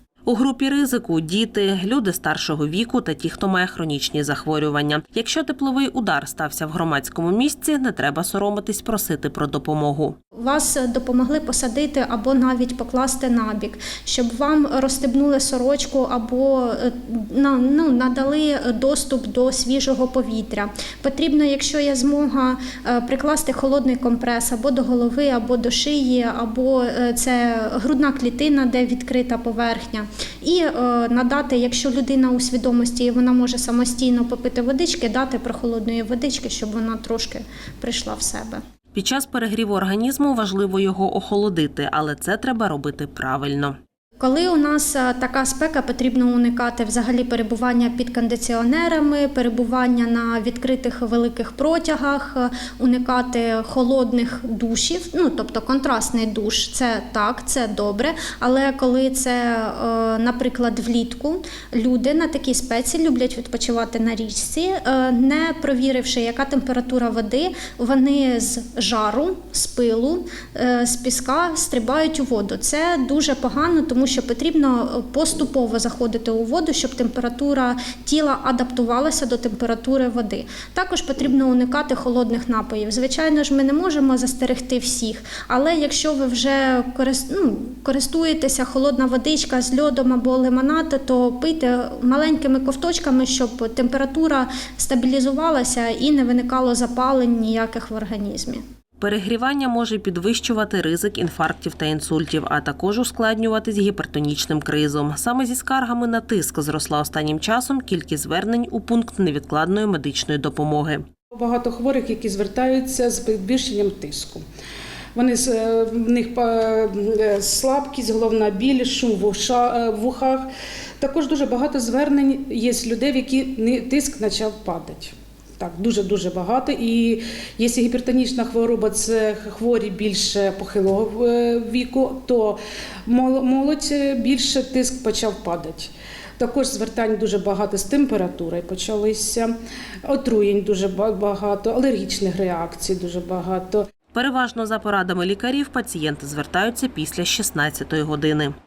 У групі ризику діти, люди старшого віку та ті, хто має хронічні захворювання. Якщо тепловий удар стався в громадському місці, не треба соромитись просити про допомогу. Вас допомогли посадити або навіть покласти набік, щоб вам розстебнули сорочку або е, ну, надали доступ до свіжого повітря. Потрібно, якщо є змога, е, прикласти холодний компрес або до голови, або до шиї, або е, це грудна клітина, де відкрита поверхня. І е, надати, якщо людина у свідомості вона може самостійно попити водички, дати прохолодної водички, щоб вона трошки прийшла в себе. Під час перегріву організму важливо його охолодити, але це треба робити правильно. Коли у нас е, така спека, потрібно уникати взагалі перебування під кондиціонерами, перебування на відкритих великих протягах, е, уникати холодних душів. Ну тобто контрастний душ, це так, це добре. Але коли це, е, наприклад, влітку, люди на такій спеці люблять відпочивати на річці, не провіривши, яка температура води, вони з жару, з пилу, з піска стрибають у воду. Це дуже погано, тому що потрібно поступово заходити у воду, щоб температура тіла адаптувалася до температури води. Також потрібно уникати холодних напоїв. Звичайно ж, ми не можемо застерегти всіх, але якщо ви вже ну, користуєтеся холодна водичка з льодом або лимонад, то пийте маленькими ковточками, щоб температура стабілізувалася і не виникало запалень ніяких в організмі. Перегрівання може підвищувати ризик інфарктів та інсультів, а також ускладнюватись гіпертонічним кризом. Саме зі скаргами на тиск зросла останнім часом кількість звернень у пункт невідкладної медичної допомоги. Багато хворих, які звертаються з підвищенням тиску. Вони е, в них е, слабкість, головна біль, шум в е, ухах. Також дуже багато звернень є людей, в які тиск почав падати. Так, дуже дуже багато. І якщо гіпертонічна хвороба це хворі більше похилого е, віку, то молодь е, більше тиск почав падати. Також звертань дуже багато з температурою почалися, отруєнь дуже багато, алергічних реакцій дуже багато. Переважно за порадами лікарів пацієнти звертаються після 16-ї години.